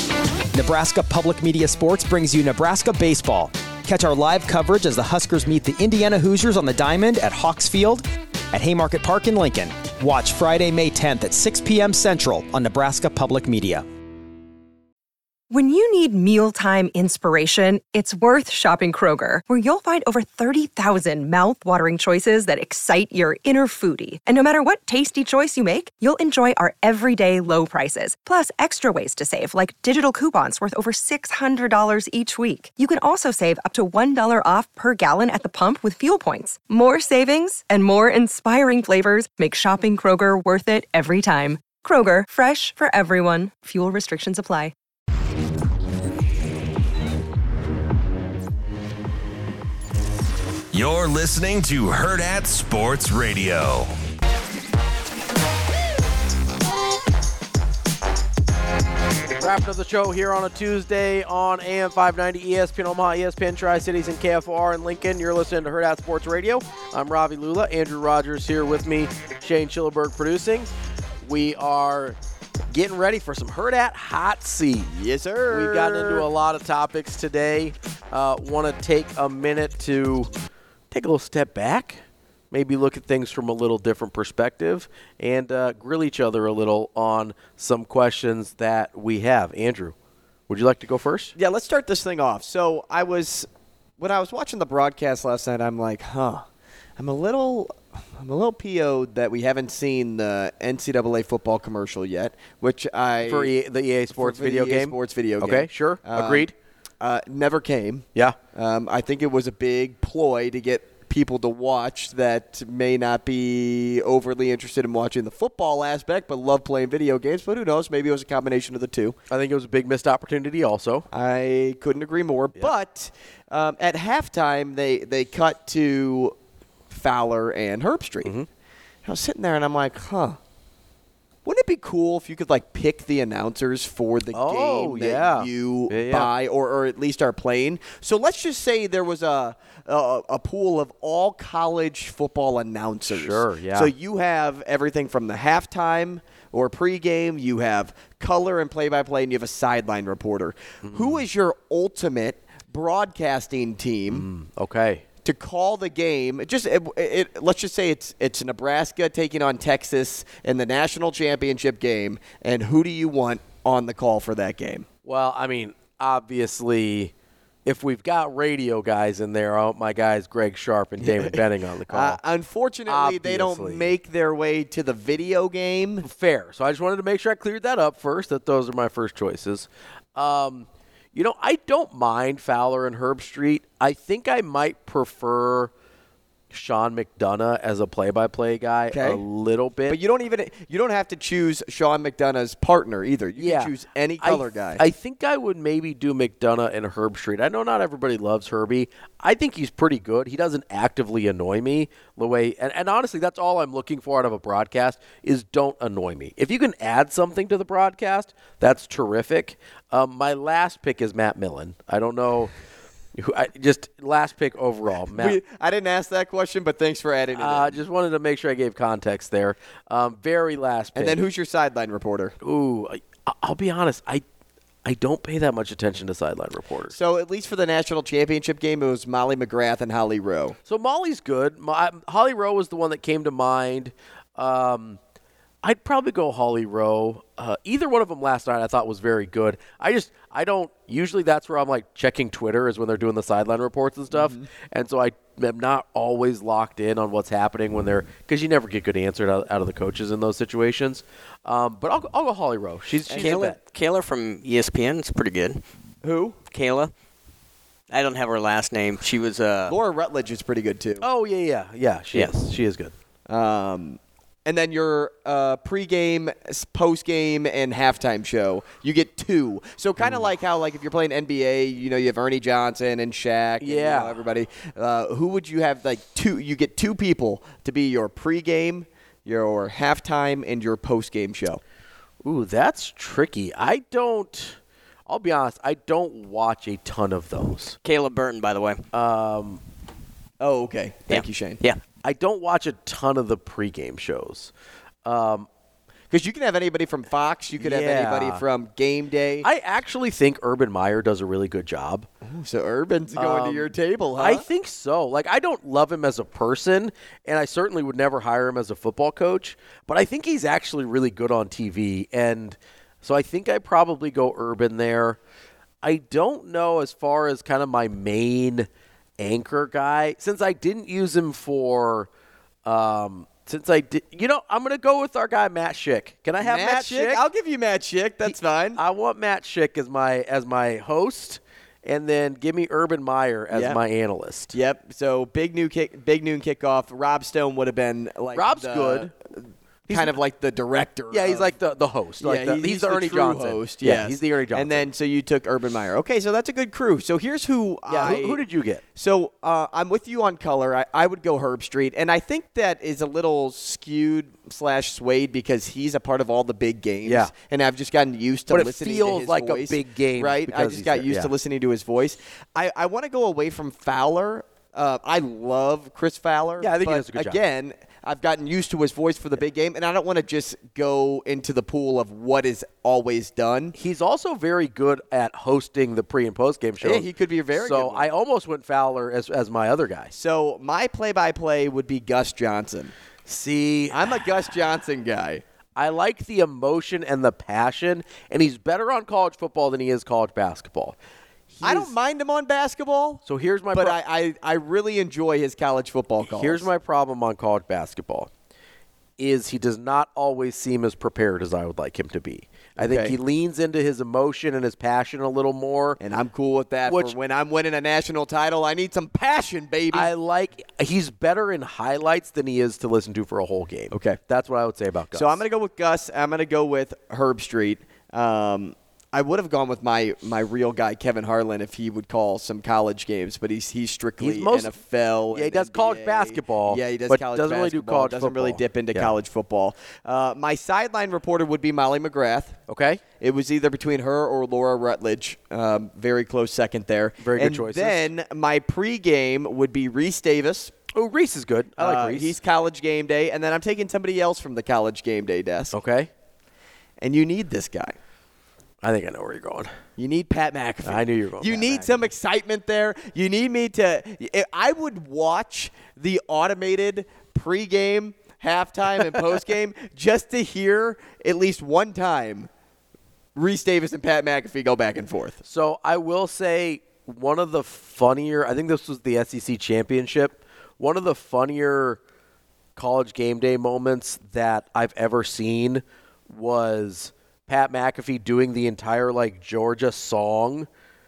Nebraska Public Media Sports brings you Nebraska Baseball. Catch our live coverage as the Huskers meet the Indiana Hoosiers on the Diamond at Hawks Field at Haymarket Park in Lincoln. Watch Friday, May 10th at 6 p.m. Central on Nebraska Public Media. When you need mealtime inspiration, it's worth shopping Kroger, where you'll find over 30,000 mouthwatering choices that excite your inner foodie. And no matter what tasty choice you make, you'll enjoy our everyday low prices, plus extra ways to save, like digital coupons worth over $600 each week. You can also save up to $1 off per gallon at the pump with fuel points. More savings and more inspiring flavors make shopping Kroger worth it every time. Kroger, fresh for everyone. Fuel restrictions apply. You're listening to Herd at Sports Radio. Wrapping up the show here on a Tuesday on AM 590 ESPN Omaha, E ESPN Tri Cities, and KFR in Lincoln. You're listening to Herd Out Sports Radio. I'm Ravi Lula. Andrew Rogers here with me. Shane Schillerberg producing. We are getting ready for some Herd At Hot Seat. Yes, sir. We've gotten into a lot of topics today. Uh, Want to take a minute to take a little step back, maybe look at things from a little different perspective, and uh, grill each other a little on some questions that we have. Andrew, would you like to go first? Yeah, let's start this thing off. So I was when I was watching the broadcast last night, I'm like, huh, I'm a little. I'm a little PO'd that we haven't seen the NCAA football commercial yet, which I For E- the EA Sports for the video EA game? Sports video game. Um, Okay, sure. Agreed. Uh, never came. Yeah. Um, I think it was a big ploy to get people to watch that may not be overly interested in watching the football aspect, but love playing video games. But who knows? Maybe it was a combination of the two. I think it was a big missed opportunity, also. I couldn't agree more. But um, at halftime, they they cut to Fowler and Herbstreit. Mm-hmm. I was sitting there and I'm like, huh. Wouldn't it be cool if you could like pick the announcers for the Oh, game that yeah. you Yeah, yeah. buy or, or at least are playing? So let's just say there was a a, a pool of all college football announcers. Sure, yeah. So you have everything from the halftime or pregame, you have color and play by play, and you have a sideline reporter. Who Mm. is your ultimate broadcasting team Okay. to call the game? Just it, it, let's just say it's it's Nebraska taking on Texas in the national championship game, and who do you want on the call for that game? Well, I mean, obviously, if we've got radio guys in there, I want my guys Greg Sharp and David Benning on the call. Uh, unfortunately, they Obviously. don't make their way to the video game. fair. So I just wanted to make sure I cleared that up first. That those are my first choices. Um, you know, I don't mind Fowler and Herb Street. I think I might prefer Sean McDonough as a play-by-play guy Okay. a little bit. But you don't even you don't have to choose Sean McDonough's partner either. You yeah, can choose any I color th- guy. I think I would maybe do McDonough and Herb Street. I know not everybody loves Herbie. I think he's pretty good. He doesn't actively annoy me the way, and, and honestly, that's all I'm looking for out of a broadcast is don't annoy me. If you can add something to the broadcast, that's terrific. Um, my last pick is Matt Millen. I don't know. Who, I, just last pick overall, Matt. We- I didn't ask that question, but thanks for adding it. uh, in. just wanted to make sure I gave context there. Um, very last pick. And then who's your sideline reporter? Ooh, I, I'll be honest. I I don't pay that much attention to sideline reporters. So, So at least for the national championship game, it was Molly McGrath and Holly Rowe. Molly's good. Mo- I- Holly Rowe was the one that came to mind. Um, I'd probably go Holly Rowe. Uh, either one of them last night I thought was very good. I just I don't usually that's where I'm like checking Twitter is when they're doing the sideline reports and stuff, and so I am not always locked in on what's happening when they're because you never get good answers out, out of the coaches in those situations. Um, but I'll, go- I'll go Holly Rowe. She's she's a Kayla, bet. Kayla from E ESPN is pretty good. Who? Kayla. I don't have her last name. She was uh Laura Rutledge is pretty good too. Oh yeah yeah yeah she Yeah. is she is good. Um, and then your uh, pregame, s- postgame, and halftime show. You get two. So kind of like how like if you're playing NBA, you know you have Ernie Johnson and Shaq. and, you Yeah. know, everybody. Uh, who would you have like two? You get two people to be your pregame, your halftime, and your postgame show. Ooh, that's tricky. I don't. I'll be honest. I don't watch a ton of those. Caleb Burton, by the way. Uh, Oh, okay. Thank Yeah. you, Shane. Yeah. I don't watch a ton of the pregame shows. Um, Because you can have anybody from Fox. You could have Yeah. anybody from Game Day. I actually think Urban Meyer does a really good job. so Urban's going to your table, huh? I think so. Like, I don't love him as a person, and I certainly would never hire him as a football coach, but I think he's actually really good on TV. And so I think I probably go urban there. I don't know as far as kind of my main anchor guy, since I didn't use him for. Um, since I did, you know, I'm going to go with our guy, Matt Schick. Can I have Matt, Schick? I'll give you Matt Schick. That's fine. I want Matt Schick as my as my host, and then give me Urban Meyer as Yeah. my analyst. Yep. So big new kick, big noon kickoff. Rob Stone would have been like Rob's the- good. kind of like the director. Yeah, he's of- like the, the host. Like yeah, the, he- he's, the Ernie true Johnson. Host, Yeah, yes. he's the Ernie Johnson. And then so you took Urban Meyer. Okay, so that's a good crew. So here's who. yeah, I, who, who did you get? So uh, I'm with you on color. I, I would go Herb Street, and I think that is a little skewed slash swayed because he's a part of all the big games. Yeah. and I've just gotten used to But it listening. to feels his like a voice, big game right? I because just he's got there, used to yeah. listening to his voice. I, I want to go away from Fowler. Uh, I love Chris Fowler. Yeah, I think he but does a good job. Again, I've gotten used to his voice for the big game, and I don't want to just go into the pool of what is always done. He's also very good at hosting the pre and post game show. Yeah, he could be a very So good one. I almost went Fowler as as my other guy. So my play-by-play would be Gus Johnson. See, I'm a Gus Johnson guy. I like the emotion and the passion, and he's better on college football than he is college basketball. I He's- don't mind him on basketball. So here's my but pro- I, I I really enjoy his college football calls. Here's my problem on college basketball is he does not always seem as prepared as I would like him to be. I think Okay. he leans into his emotion and his passion a little more. and I'm cool with that. Which- for when I'm winning a national title, I need some passion, baby. I like he's better in highlights than he is to listen to for a whole game. Okay. That's what I would say about Gus. so I'm gonna go with Gus. I'm gonna go with Herb Street. Um, I would have gone with my my real guy Kevin Harlan if he would call some college games, but he's he's strictly He's most- NFL. Yeah, he and does college NBA. basketball, Yeah, he does but college doesn't really do basketball, college Doesn't really football. dip into Yeah. college football. Uh, my sideline reporter would be Molly McGrath. Okay. It was either between her or Laura Rutledge. Um, very close second there. Very good and choices. Then my pregame would be Reese Davis. Oh, Reese is good. I like Uh, Reese. He's college game day, and then I'm taking somebody else from the college game day desk. okay. And you need this guy. I think I know where you're going. You need Pat McAfee. I knew you were going You Pat need McAfee. some excitement there. You need me to. I would watch the automated pregame, halftime, and postgame just to hear at least one time Reese Davis and Pat McAfee go back and forth. So I will say one of the funnier. I think this was the SEC championship. One of the funnier college game day moments that I've ever seen was Pat McAfee doing the entire like Georgia song